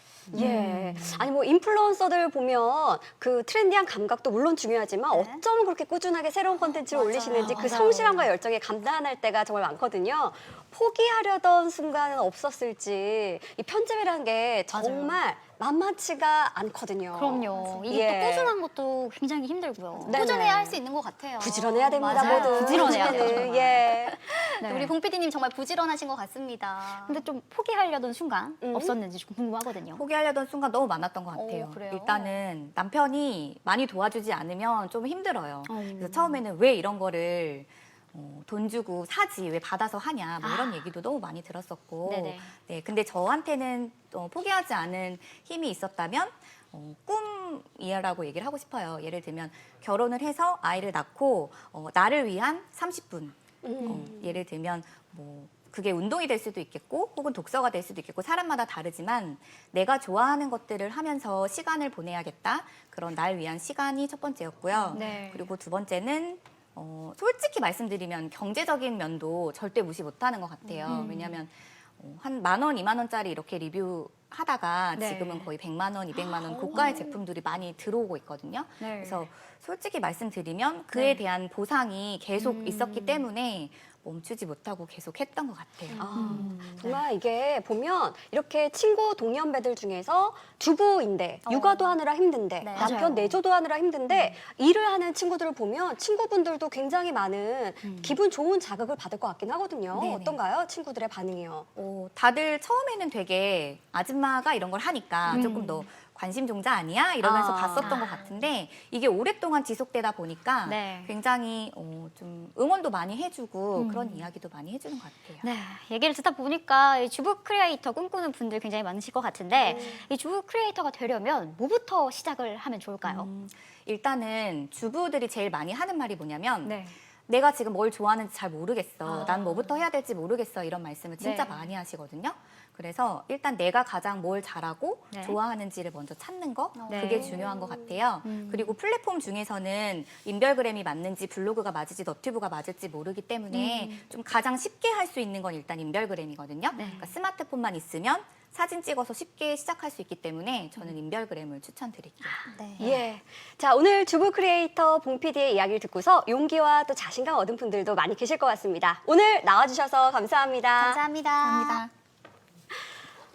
예. 아니 뭐 인플루언서들 보면 그 트렌디한 감각도 물론 중요하지만 네. 어쩜 그렇게 꾸준하게 새로운 컨텐츠를 맞아요. 올리시는지 그 맞아요. 성실함과 열정에 감탄할 때가 정말 많거든요. 포기하려던 순간은 없었을지 이 편집이라는 게. 정말 만만치가 않거든요. 그럼요. 이게 예. 또 꾸준한 것도 굉장히 힘들고요. 네네. 꾸준해야 할 수 있는 것 같아요. 부지런해야 됩니다, 맞아요. 모두. 부지런해야 돼요. 정말. 예. 네. 우리 봉 PD님 정말 부지런하신 것 같습니다. 근데 좀 포기하려던 순간 음. 없었는지 좀 궁금하거든요. 포기하려던 순간 너무 많았던 것 오, 같아요. 그래요? 일단은 남편이 많이 도와주지 않으면 좀 힘들어요. 어. 그래서 처음에는 왜 이런 거를 어, 돈 주고 사지 왜 받아서 하냐 뭐 이런 얘기도 너무 많이 들었었고 네네. 네 근데 저한테는 어, 포기하지 않은 힘이 있었다면 어, 꿈이라고 얘기를 하고 싶어요 예를 들면 결혼을 해서 아이를 낳고 어, 나를 위한 30분 음. 어, 예를 들면 뭐 그게 운동이 될 수도 있겠고 혹은 독서가 될 수도 있겠고 사람마다 다르지만 내가 좋아하는 것들을 하면서 시간을 보내야겠다 그런 날 위한 시간이 첫 번째였고요. 네. 그리고 두 번째는 어, 솔직히 말씀드리면 경제적인 면도 절대 무시 못하는 것 같아요. 음. 왜냐하면 어, 한만 원, 이만 원짜리 이렇게 리뷰 하다가 네. 지금은 거의 100만 원, 200만 원 고가의 제품들이 많이 들어오고 있거든요. 네. 그래서 솔직히 말씀드리면 그에 네. 대한 보상이 계속 음. 있었기 때문에 멈추지 못하고 계속 했던 것 같아요. 아, 음, 정말 이게 보면 이렇게 친구 동년배들 중에서 주부인데 어. 육아도 하느라 힘든데 네. 남편 맞아요. 내조도 하느라 힘든데 일을 하는 친구들을 보면 친구분들도 굉장히 많은 음. 기분 좋은 자극을 받을 것 같긴 하거든요. 네네. 어떤가요? 친구들의 반응이요. 어, 다들 처음에는 되게 아줌마가 이런 걸 하니까 음. 조금 더 관심 종자 아니야? 이러면서 아. 봤었던 것 같은데 이게 오랫동안 지속되다 보니까 네. 굉장히 어, 좀 응원도 많이 해주고 음. 그런 이야기도 많이 해주는 것 같아요. 네, 얘기를 듣다 보니까 이 주부 크리에이터 꿈꾸는 분들 굉장히 많으실 것 같은데 이 주부 크리에이터가 되려면 뭐부터 시작을 하면 좋을까요? 음, 일단은 주부들이 제일 많이 하는 말이 뭐냐면 네. 내가 지금 뭘 좋아하는지 잘 모르겠어. 아. 난 뭐부터 해야 될지 모르겠어. 이런 말씀을 진짜 네. 많이 하시거든요. 그래서 일단 내가 가장 뭘 잘하고 네. 좋아하는지를 먼저 찾는 거 네. 그게 중요한 것 같아요. 음. 그리고 플랫폼 중에서는 인별그램이 맞는지 블로그가 맞을지 너튜브가 맞을지 모르기 때문에 좀 가장 쉽게 할 수 있는 건 일단 인별그램이거든요. 음. 네. 그러니까 스마트폰만 있으면 사진 찍어서 쉽게 시작할 수 있기 때문에 저는 인별그램을 추천드릴게요. 네. 예. 자, 오늘 주부 크리에이터 봉 PD의 이야기를 듣고서 용기와 또 자신감 얻은 분들도 많이 계실 것 같습니다. 오늘 나와주셔서 감사합니다. 감사합니다. 감사합니다.